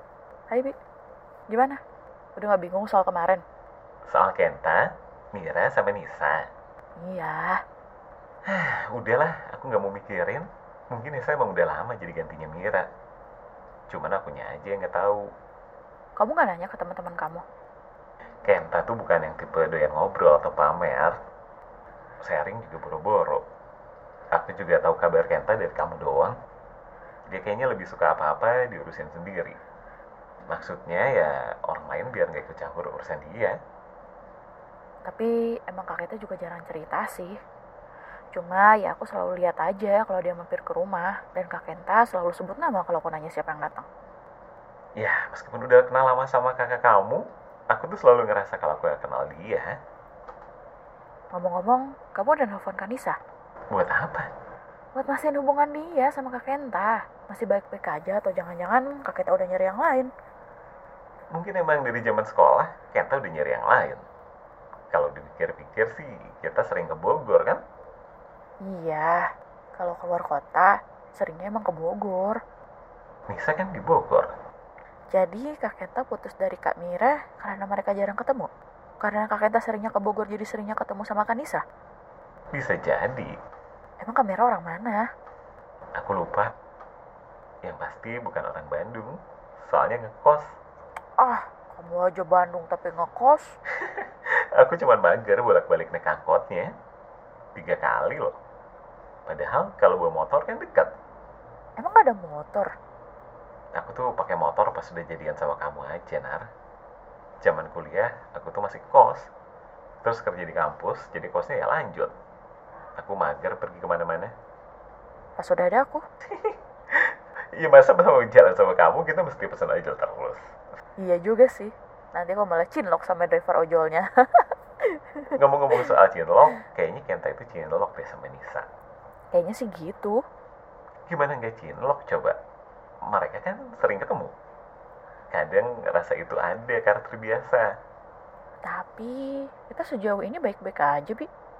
Hai Bi, gimana? Udah gak bingung soal kemarin? soal Kenta, Mira sama Nisa. Iya, Udahlah, aku nggak mau mikirin. Mungkin Nisa emang udah lama jadi gantinya Mira. Cuman akunya aja yang nggak tahu. kamu gak nanya ke teman-teman kamu? Kenta tuh bukan yang tipe doyan ngobrol atau pamer. Sharing juga boro-boro. Aku juga tahu kabar Kenta dari kamu doang. Dia kayaknya lebih suka apa-apa diurusin sendiri. Maksudnya ya orang lain biar nggak ikut campur urusan dia. Tapi emang kakeknya juga jarang cerita sih. Cuma ya aku selalu lihat aja kalau dia mampir ke rumah. Dan Kak Kenta selalu sebut nama kalau aku nanya siapa yang datang. Ya, meskipun udah kenal lama sama kakak kamu, aku tuh selalu ngerasa kalau aku gak kenal dia. Ngomong-ngomong, kamu udah nelfon Kanisa? Buat apa? Buat mastiin hubungan dia sama Kak Kenta. Masih baik-baik aja atau jangan-jangan Kak Kenta udah nyari yang lain. Mungkin emang dari zaman sekolah, Kenta udah nyari yang lain. Kalau dipikir-pikir sih, kita sering ke Bogor kan? Iya, kalau keluar kota seringnya emang ke Bogor. Nisa kan di Bogor. Jadi Kak Kenta putus dari Kak Mira karena mereka jarang ketemu. Karena Kak Kenta seringnya ke Bogor jadi seringnya ketemu sama Kanisa. Bisa jadi. Emang Kak Mira orang mana? Aku lupa. Yang pasti bukan orang Bandung. Soalnya ngekos. Ah, kamu aja Bandung tapi ngekos. Aku cuma mager bolak-balik naik angkotnya. Tiga kali loh. Padahal kalau bawa motor kan dekat. Emang gak ada motor? Aku tuh pakai motor pas udah jadian sama kamu aja, Nar. Zaman kuliah, aku tuh masih kos. Terus kerja di kampus, jadi kosnya ya lanjut. Aku mager pergi kemana-mana. Pas udah ada aku. Iya masa mau jalan sama kamu, kita mesti pesan ojol terus. Iya juga sih. Nanti aku malah cinlok sama driver ojolnya. Ngomong-ngomong soal cinlok, kayaknya Kenta itu cinlok deh sama Nisa. Kayaknya sih gitu. Gimana nggak cinlok coba? Mereka kan sering ketemu. Kadang rasa itu ada karena terbiasa. Tapi kita sejauh ini baik-baik aja, Bi.